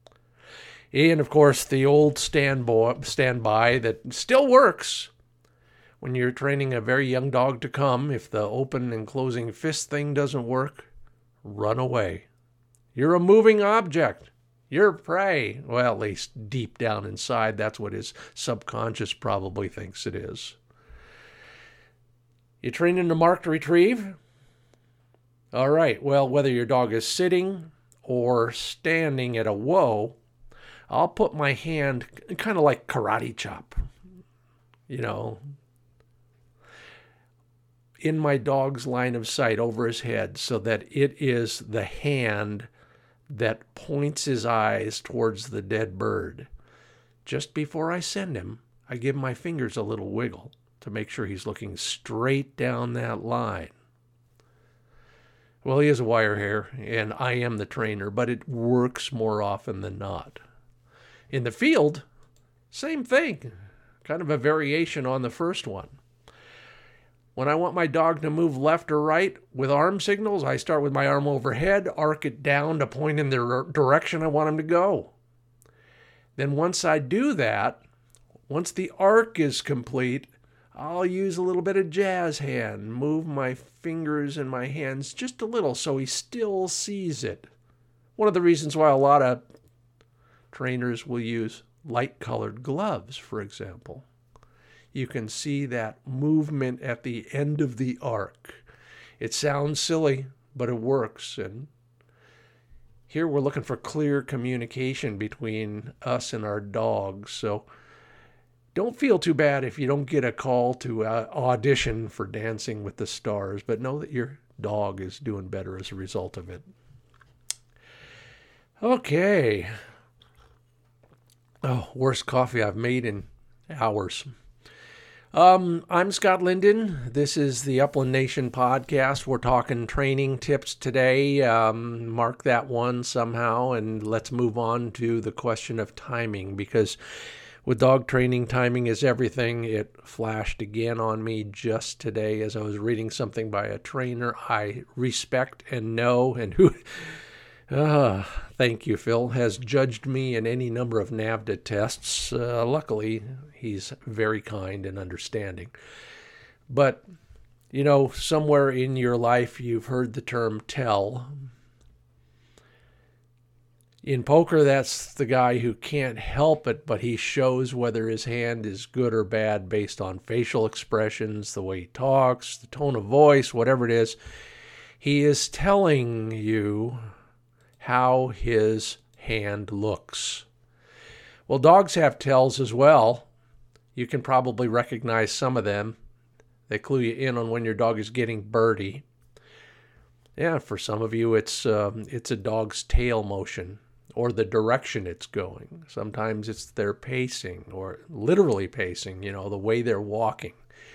And of course, the old standby, standby that still works when you're training a very young dog to come. If the open and closing fist thing doesn't work, run away. You're a moving object. You're prey. Well, at least deep down inside, that's what his subconscious probably thinks it is. You training to mark to retrieve? All right, well, whether your dog is sitting or standing at a whoa, I'll put my hand kind of like karate chop, you know, in my dog's line of sight over his head so that it is the hand that points his eyes towards the dead bird. Just before I send him, I give my fingers a little wiggle to make sure he's looking straight down that line. Well, he is a wire hair, and I am the trainer, but it works more often than not. In the field, same thing, kind of a variation on the first one. When I want my dog to move left or right with arm signals, I start with my arm overhead, arc it down to point in the direction I want him to go. Then, once I do that, once the arc is complete, I'll use a little bit of jazz hand, move my fingers and my hands just a little so he still sees it. One of the reasons why a lot of Trainers will use light colored gloves, for example. You can see that movement at the end of the arc. It sounds silly, but it works. And here we're looking for clear communication between us and our dogs. So don't feel too bad if you don't get a call to uh, audition for Dancing with the Stars, but know that your dog is doing better as a result of it. Okay, Oh, worst coffee I've made in hours. Um, I'm Scott Linden. This is the Upland Nation podcast. We're talking training tips today. Um, mark that one somehow, and let's move on to the question of timing because with dog training, timing is everything. It flashed again on me just today as I was reading something by a trainer I respect and know, and who, uh, thank you, Phil, has judged me in any number of NAVHDA tests. Uh, luckily, he's very kind and understanding. But, you know, somewhere in your life you've heard the term tell in poker, that's the guy who can't help it, but he shows whether his hand is good or bad based on facial expressions, the way he talks, the tone of voice, whatever it is. He is telling you how his hand looks. Well, dogs have tails as well. You can probably recognize some of them. They clue you in on when your dog is getting birdie. Yeah, for some of you, it's um, it's a dog's tail motion or the direction it's going. Sometimes it's their pacing or literally pacing, you know, the way they're walking.